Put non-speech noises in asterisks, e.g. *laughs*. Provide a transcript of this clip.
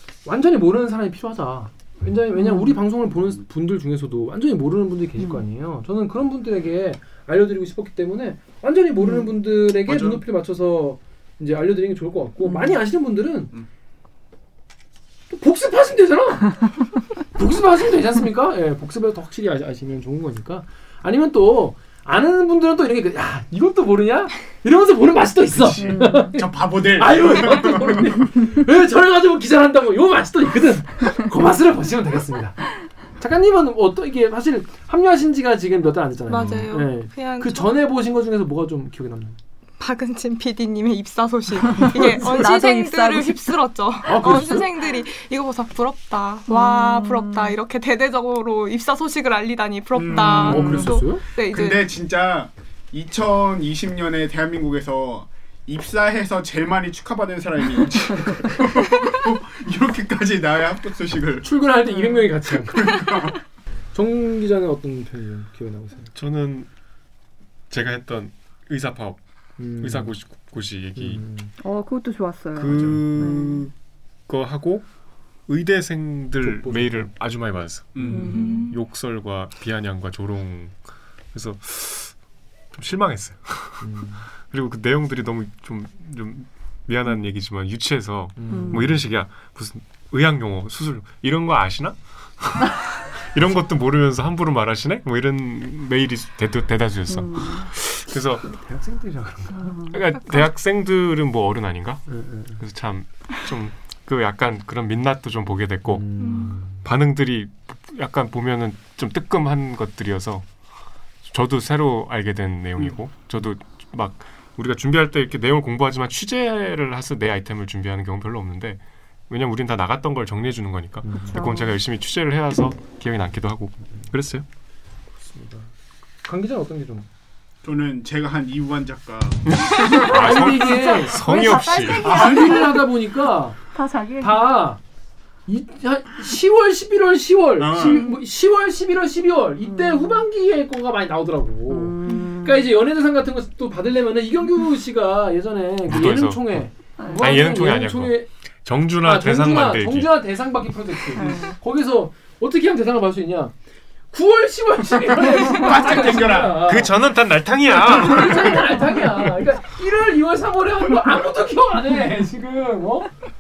완전히 모르는 사람이 필요하다. 왜냐면 왜냐 우리 방송을 보는 분들 중에서도 완전히 모르는 분들이 계실 거 아니에요. 저는 그런 분들에게 알려드리고 싶었기 때문에 완전히 모르는 분들에게 맞아요. 눈높이를 맞춰서 이제 알려드리는 게 좋을 것 같고 많이 아시는 분들은 음. 또 복습하시면 되잖아. *laughs* 복습하시면 되지 않습니까? 예, 복습을 더 확실히 아시, 아시면 좋은 거니까. 아니면 또 아는 분들은 또 이렇게 그, 야 이것도 모르냐 이러면서 보는 맛이 또 있어. 저 바보들. 아유, 이것도 모르네. 왜 저를 가지고 기사를 한다고 요 맛이 또 있거든. 그 맛을 보시면 되겠습니다. 작가님은 어떤 이게 사실 합류하신 지가 지금 몇 달 안 됐잖아요. *laughs* 맞아요. 네. 그냥 그 전에 보신 것 중에서 뭐가 좀 기억에 남나요? 박은진 PD님의 *laughs* 입사 소식 이게 나도 입사하고 언시생들을 싶다. 휩쓸었죠. 아, 그랬어요? 음. 언시생들이 이거 보자 부럽다. 와 부럽다. 이렇게 대대적으로 입사 소식을 알리다니 부럽다. 어, 그랬었어요? 네 이제 근데 진짜 2020년에 대한민국에서 입사해서 제일 많이 축하받은 사람이 *laughs* 이지. 이렇게까지 나의 합격 소식을 출근할 때 200명이 같이 한 거. *laughs* 정 기자는 어떤 편이 좀 기억에 남으세요? 저는 제가 했던 의사 파업, 음. 의사 고시, 고시 얘기 음. 어 그것도 좋았어요. 그거 하고 의대생들 족보. 메일을 아주 많이 받았어. 음. 음. 욕설과 비아냥과 조롱. 그래서 좀 실망했어요. *laughs* 그리고 그 내용들이 너무 좀, 좀 미안한 얘기지만 유치해서 뭐 이런 식이야. 무슨 의학 용어, 수술 이런 거 아시나? *laughs* 이런 것도 모르면서 함부로 말하시네? 뭐 이런 메일이 대, 대다수였어. 그래서 대학생들이라 그런가? 그러니까 대학생들은 뭐 어른 아닌가? 예, 예. 그래서 참 좀 그 약간 그런 민낯도 좀 보게 됐고 음. 반응들이 약간 보면은 좀 뜨끔한 것들이어서 저도 새로 알게 된 내용이고 저도 막 우리가 준비할 때 이렇게 내용을 공부하지만 취재를 해서 내 아이템을 준비하는 경우 는 별로 없는데 왜냐면 우린 다 나갔던 걸 정리해 주는 거니까 근데 그건 제가 열심히 취재를 해와서 기억이 남기도 하고 그랬어요 강 기자는 어떤 게 좀? 저는 제가 한 이우환 작가 아니 이게 성의 없이 준비를 아, 그 하다 보니까 다 자기 다 이, 한 10월, 11월, 10월, 어. 뭐 아. 10, 월 11월, 12월 이때 음. 후반기에 거가 많이 나오더라고. 그러니까 이제 연예대상 같은 것도 받으려면은 이경규 씨가 예전에 그 무도에서. 예능총회 음. 뭐 아니, 예능총회 아니야, 예능총회- 아, 아, 정준하 대상 정준하- 만들기 정준하 대상 받기 프로젝트 음. 거기서 어떻게 하면 대상을 받을 수 있냐? 9월, 10월, *laughs* 11월에 바짝 당겨라. 그 전원탄 날탕이야 전쟁은 알탕이야. 그러니까 1월, 2월, 3월에 하는 거 아무도 기억 안 해. 지금 어?